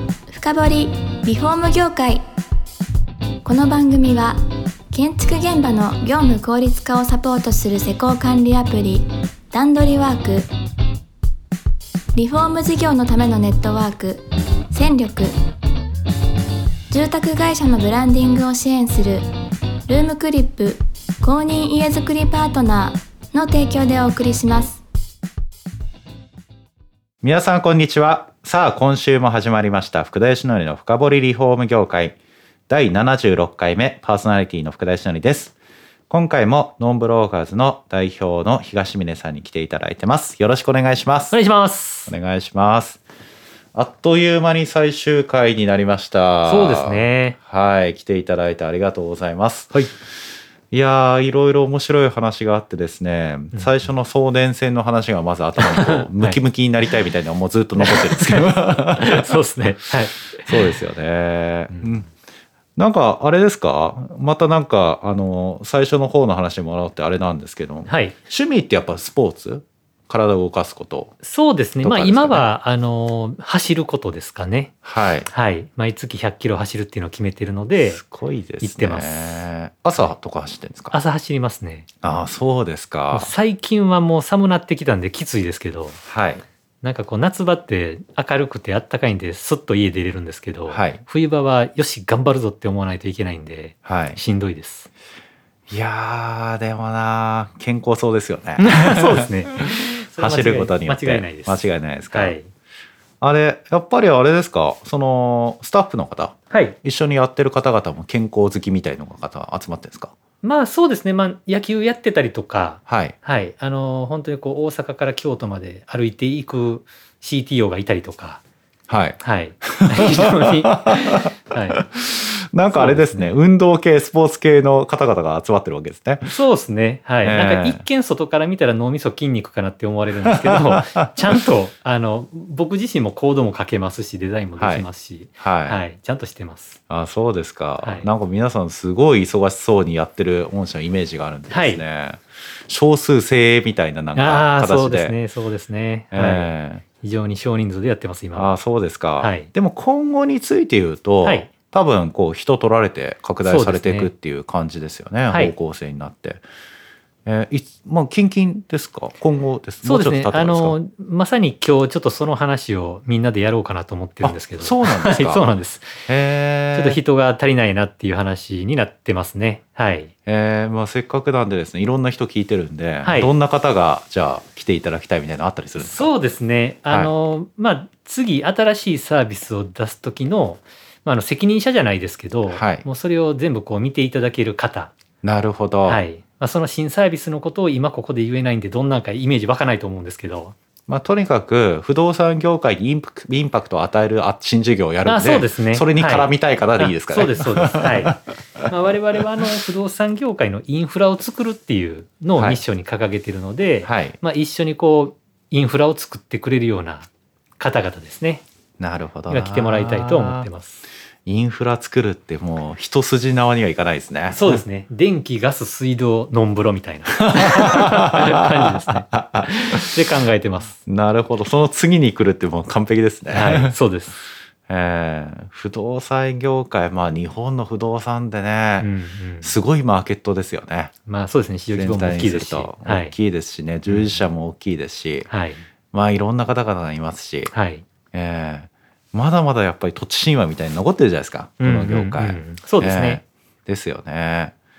深掘りリフォーム業界この番組は建築現場の業務効率化をサポートする施工管理アプリ段取りワークリフォーム事業のためのネットワーク戦力住宅会社のブランディングを支援するルームクリップ公認家づくりパートナーの提供でお送りします。皆さんこんにちはさあ今週も始まりました福田義則の深掘りリフォーム業界第76回目パーソナリティの福田義則です今回もノンブローカーズの代表の東峰さんに来ていただいてますよろしくお願いしますお願いします。お願いしますあっという間に最終回になりましたそうですね はい来ていただいてありがとうございますはい。いやーいろいろ面白い話があってですね、最初の送電線の話がまず頭 にこう、ムキムキになりたいみたいなのもうずっと残ってるんですけど そうですね。はい。そうですよね、うんなんかあれですかまたなんかあの最初の方の話にもらってあれなんですけど、はい。趣味ってやっぱスポーツ体を動かすことそうですね。とかまあですかね今は、あの、走ることですかね。はい、はい。毎月100キロ走るっていうのを決めてるのですごいですね行ってます朝とか走ってるんですか朝走りますね。ああそうですか最近はもう寒なってきたんできついですけど、はいなんかこう夏場って明るくて暖かいんで、すっと家出れるんですけど、はい冬場はよし、頑張るぞって思わないといけないんで、はいしんどい です。いやーでもなー健康そうですよね そうで すね。走ることによって間違いないです。間違いないですか、はい。あれやっぱりあれですかそのスタッフの方はい。一緒にやってる方々も健康好きみたいな方が集まってるんですかまあそうですね。まあ野球やってたりとか、はいはい、あの本当にこう大阪から京都まで歩いていく CTO がいたりとか、はい はい、非常に、はなんかあれですね運動系スポーツ系の方々が集まってるわけですねい、そうですね、はい、ええなんか一見外から見たら脳みそ筋肉かなって思われるんですけ ど、ちゃんとあの僕自身もコードも書けますし、デザインもできますし、はい、はい、ちゃんとしてます。あそうですか、はいなんか皆さんすごい忙しそうにやってる御社のイメージがあるんですね、少数精鋭みたいななんああかー、そ形うですでね、そうですね、はい、ええ非常に少人数でやってます今あは。あそうですか、はいでも今後について言うと、はい多分こう人取られて拡大されていそくっうですねていう感じですよねはい方向性になって、えーいつまあ近々ですか今後ですそうですねもちょっとあ経ってからですかのまさに今日ちょっとその話をみんなでやろうかなと思ってるんですけどあそうなんですかは い、そうなんですえちょっと人が足りないなっていう話になってますね。はい。えーまあ、せっかくなんでですねいろんな人聞いてるんで、はいどんな方がじゃあ来ていただきたいみたいなのあったりするんですかそうですね。はいあの、まあ、次、新しいサービスを出す時の、まあ、あの、責任者じゃないですけど、はいもうそれを全部こう見ていただける方。なるほど、はい。まあ、その新サービスのことを今ここで言えないんで、どんなんかイメージ湧かないと思うんですけど。まあ、とにかく不動産業界にインパクインパクトを与えるあ新事業をやるんであそうですねそれに絡みたい方でいいですかね、あそうです、そうです。はい。まあ、我々は、あの、不動産業界のインフラを作るっていうのをミッションに掲げてるので、はいまあ、一緒にこう、インフラを作ってくれるような方々ですね。なるほどには来てもらいたいと思ってすます。インフラ作るってもう一筋縄にはいかないですね。そうですね。 電気、ガス、水道、ノンブロみたいな感じですね。で考えてます。 なるほど。その次に来るってもう完璧ですね。はい、そうです。 えー不動産業界、まあ日本の不動産でね、うんうん、すごいマーケットですよね。まあそうですね。市場規模も大きいですし。全体にするとは大い。きいですしね、従事者も大きいですし、はい。まあいろんな方々がいますし、はい。えーまだまだやっぱり土地神話みたいに残ってるじゃないですか、この業界。うんうんうんそうですね。えーですよね。